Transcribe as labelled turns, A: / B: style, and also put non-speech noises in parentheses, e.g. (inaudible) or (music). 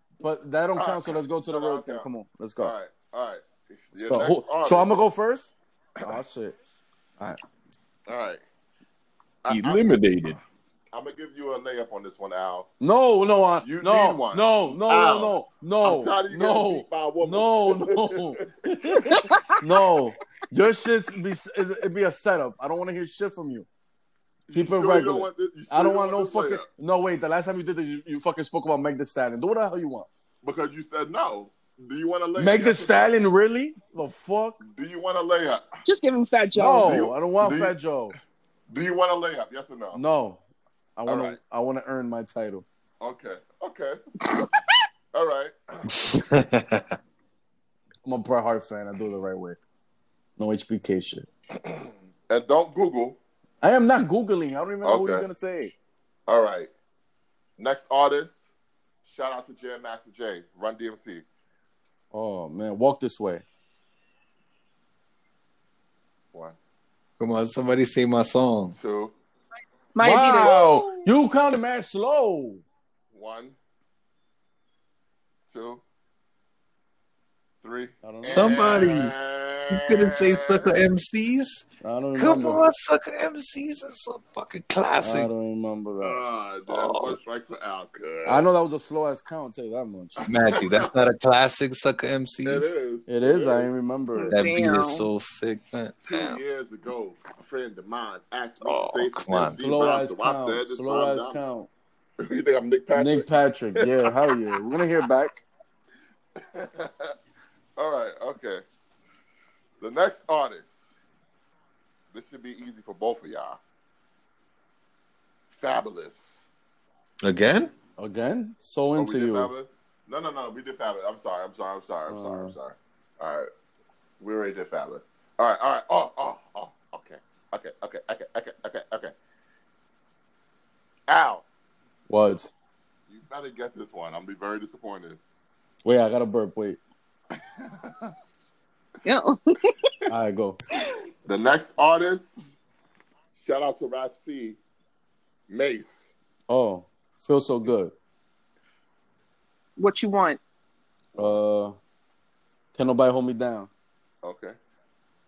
A: But that don't
B: All
A: count.
B: right.
A: So let's go to the
B: No, no,
A: real
B: okay.
A: thing. Come on, let's go.
B: all right, all right.
A: Let's
B: Your
A: go.
B: next
A: Who-
B: artist-
A: so I'm gonna go
B: (coughs)
A: first. Oh shit.
B: All right.
C: eliminated.
B: I'm gonna give you a layup on this one, Al.
A: No, no, I,
B: You
A: no,
B: need one.
A: no, no,
B: Ow.
A: no,
B: I'm tired of
A: no,
B: you getting
A: no,
B: beat by a woman.
A: no,
B: (laughs)
A: no, (laughs) no. Your shit be it be a setup. I don't want to hear shit from you.
B: You
A: Keep it
B: sure you
A: regular.
B: don't want this- you sure
A: I don't
B: you
A: want no
B: this
A: fucking.
B: layup?
A: No, wait. The last time you did this, you, you fucking spoke about Meg the Stallion. Do what the hell you want.
B: because you said no. Do you want a layup?
A: Meg the
B: Yes,
A: Stallion, really? The fuck?
B: Do you want a layup?
D: Just give him Fat Joe.
A: Mm. No,
B: Do you-
A: I don't want
B: do you-
A: Fat Joe.
B: Do you want a layup? Yes or no?
A: No, I want
B: right.
A: to. I want to earn my title.
B: Okay. Okay. (laughs) All right.
A: I'm a Bret Hart fan. I do it the right way. No HBK shit.
B: And don't Google.
A: I am not googling. I don't even know who
B: Okay.
A: you're gonna say.
B: All right. Next artist. Shout out to Jam Master J. Run DMC.
A: Oh man, walk this way.
B: One,
C: (laughs) Come on, somebody sing my song.
B: two,
D: Maya
A: wow, you kind of man slow.
B: one, two, three.
A: I don't know.
C: Somebody. You
B: You
C: couldn't say sucker MCs.
A: I don't
C: Come
A: remember.
C: on, sucker MCs. That's a fucking
A: I
C: classic.
A: don't remember that.
B: Ah, that
C: Oh.
B: was right for Al. Good.
A: I know that was a slow ass count. I'll tell you that much.
C: Uh, Matthew, that's not a classic, sucker
B: It
C: MCs.
B: is.
A: It is. I ain't remember it.
C: That beat
D: Damn.
C: is so sick, man.
B: Two
C: Damn.
B: years ago, a friend of mine asked me
C: Oh,
B: to say
C: come on.
B: some
A: Slow
B: rhymes,
A: ass
B: so I
A: count.
B: said this
A: Slow ass
B: rhyme down.
A: count.
B: (laughs) You think I'm Nick
A: Nick
B: Patrick?
A: Patrick. Yeah, hell yeah. We're gonna hear back.
B: (laughs) All right, okay. The next artist. This should be easy for both of y'all. Fabulous.
C: Again?
A: Again? So
B: Oh, we
A: into
B: did
A: you.
B: Fabulous? No, no, no. We did Fabulous. I'm sorry. I'm sorry. I'm sorry. I'm sorry. I'm
A: Uh.
B: sorry. All right. We already did Fabulous. All right. All right. Oh, oh, oh. Okay. Okay. Okay. Okay. Okay. Okay. Okay. Al,
A: What?
B: you better get this one. I'm gonna be very disappointed. (laughs)
A: Wait, I got a burp. Wait.
D: Yeah.
A: All right, go.
B: The next artist, shout out to Rap C, Mace.
A: Oh, feel so good.
D: What you want?
A: Uh, can nobody hold me down?
B: Okay.